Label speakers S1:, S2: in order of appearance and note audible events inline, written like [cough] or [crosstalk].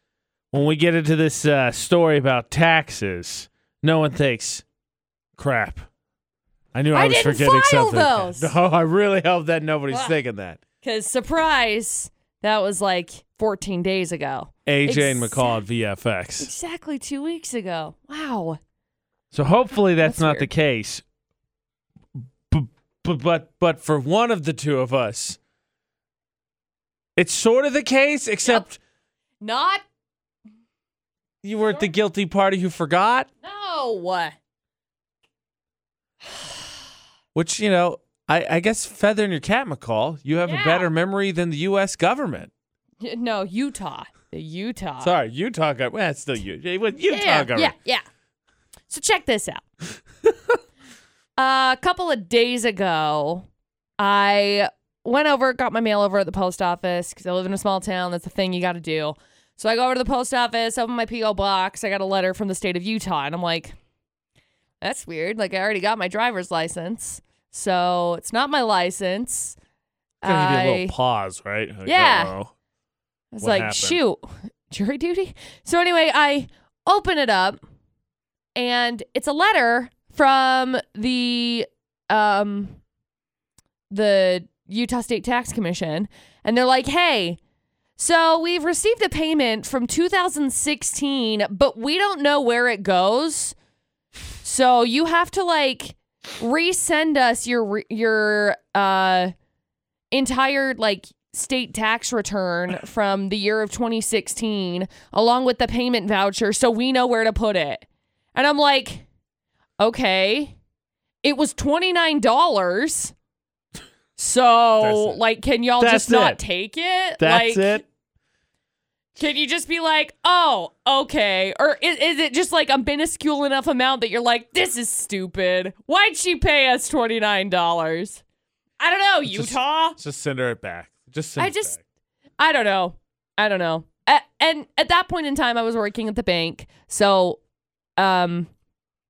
S1: when we get into this uh, story about taxes, no one thinks, crap. I knew I,
S2: I
S1: was
S2: didn't
S1: forgetting
S2: file
S1: something. [laughs]
S2: those.
S1: No, I really hope that nobody's
S2: Wha-
S1: thinking that.
S2: Because surprise, that was like 14 days ago.
S1: AJ and
S2: Exact-
S1: McCall at VFX.
S2: Exactly two weeks ago. Wow.
S1: So hopefully that's,
S2: That's
S1: not the
S2: weird.
S1: case. B- b- but but for one of the two of us, it's sort of the case, except
S2: Not
S1: you weren't the guilty party who forgot,
S2: no.
S1: which you know. I, I guess feather in your cap, McCall. You have a
S2: Yeah.
S1: better memory than the U.S. government.
S2: No, Utah. The Utah.
S1: Sorry, Utah government. Well, it's still you. It was Utah
S2: Uh, yeah,
S1: government.
S2: Yeah, yeah. So check
S1: [laughs]
S2: this out. a couple of days ago, I went over, got my mail over at the post office because I live in a small town. That's the thing you got to do. So I go over to the post office, open my P.O. box. I got a letter from the state of Utah, and I'm like, that's weird. Like, I already got my driver's license. So it's not my license.
S1: Gonna give you a
S2: I-
S1: little pause, right? Like,
S2: Yeah.
S1: uh-oh.
S2: I was
S1: What
S2: like,
S1: happened?
S2: shoot, [laughs] jury duty? So anyway, I open it up and it's a letter from the um the Utah State Tax Commission and they're like, "Hey, so we've received a payment from 2016, but we don't know where it goes. So you have to like resend us your re- your uh entire like state tax return from the year of 2016 along with the payment voucher so we know where to put it. And I'm like, "Okay. It was $29." So,
S1: That's it.
S2: like, can y'all
S1: That's
S2: just not
S1: it.
S2: take it?
S1: That's
S2: like,
S1: it.
S2: Can you just be like, oh, okay? Or is, is it just like a minuscule enough amount that you're like, this is stupid? Why'd she pay us $29? I don't know,
S1: Just-
S2: Utah.
S1: Just send her it back. Just send
S2: I
S1: it
S2: just,
S1: back.
S2: I don't know. I don't know. A- and at that point in time, I was working at the bank. So, um,